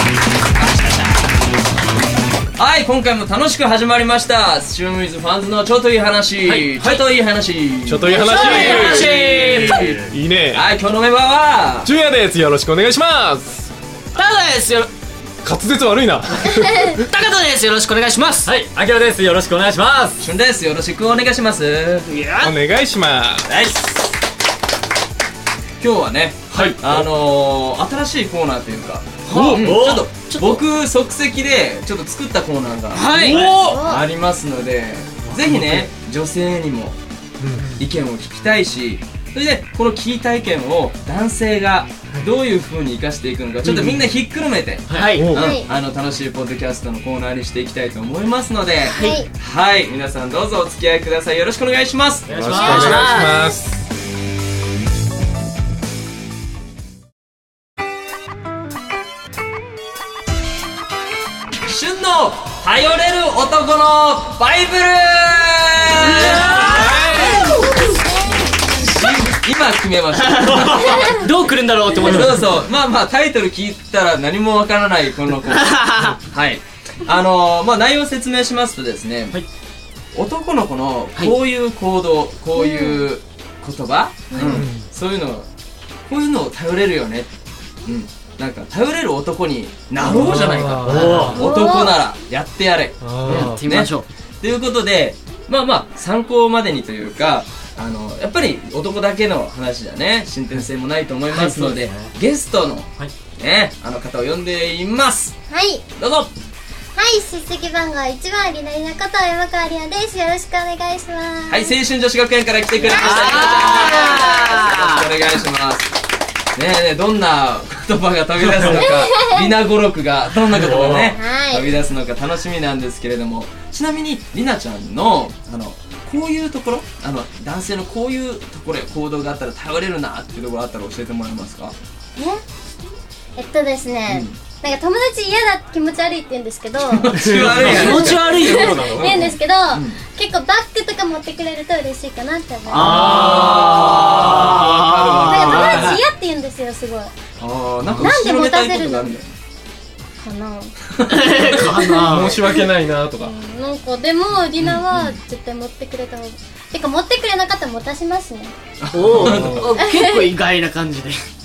はい今回も楽しく始まりました「シュームイズファンズのちょっといい話」ちょっといい話ちょっといい話いいねはい今日のメンバーは純也ですよろしくお願いしますただですよ滑舌悪いな高田ですよろしくお願いしますはい、あきらです。よろしくお願いします。しゅんですよろしくお願いしますいやお願いしますはい今日はねはいあのー、新しいコーナーというかおうんちおょっと僕即席でちょっと作ったコーナーがはいありますのでぜひね女性にも意見を聞きたいしそれでこの聞いた意見を男性がどういう風に生かしていくのかちょっとみんなひっくるめて、はい。おはいうんあの楽しいポッドキャストのコーナーにしていきたいと思いますのではい皆さんどうぞお付き合いくださいよろしくお願いしますよろしくお願いします旬の頼れる男のバイブル今決めました どう来るんだろうって思ってそうそうまあまあタイトル聞いたら何もわからないこの 子はいあのー、まあ内容を説明しますとですね、はい男の子のこういう行動、こういう言葉、うんそういうのこういうのを頼れるよねうんなんか頼れる男になろうじゃないかお男ならやってやれやってみましょうということでまあまあ参考までにというかあのやっぱり男だけの話じゃね進展性もないと思いますので,、ゲストの、ねあの方を呼んでいますはい、どうぞはい、出席番号一番リナリナこと山川りなです。よろしくお願いします。はい青春女子学園から来てくれましたあよろしくお願いしますねえねえどんな言葉が飛び出すのかリナ語録がどんな言葉がねはい飛び出すのか楽しみなんですけれどもちなみにリナちゃんのあのこういうところあの男性のこういうところや行動があったら頼れるなっていうところあったら教えてもらえますかえ、えっとですね、なんか友達嫌だ気持ち悪いって言うんですけど、気持ち悪い気持ち悪いよ 言うんですけど、結構バッグとか持ってくれると嬉しいかなって思います。あーなんか友達嫌って言うんですよ、すごい。あーなんか後ろめたいことがあるんだよかな。申し訳ないなとかなんかでもリナは絶対持ってくれた方が、てか持ってくれなかったら持たしますね。おお結構意外な感じで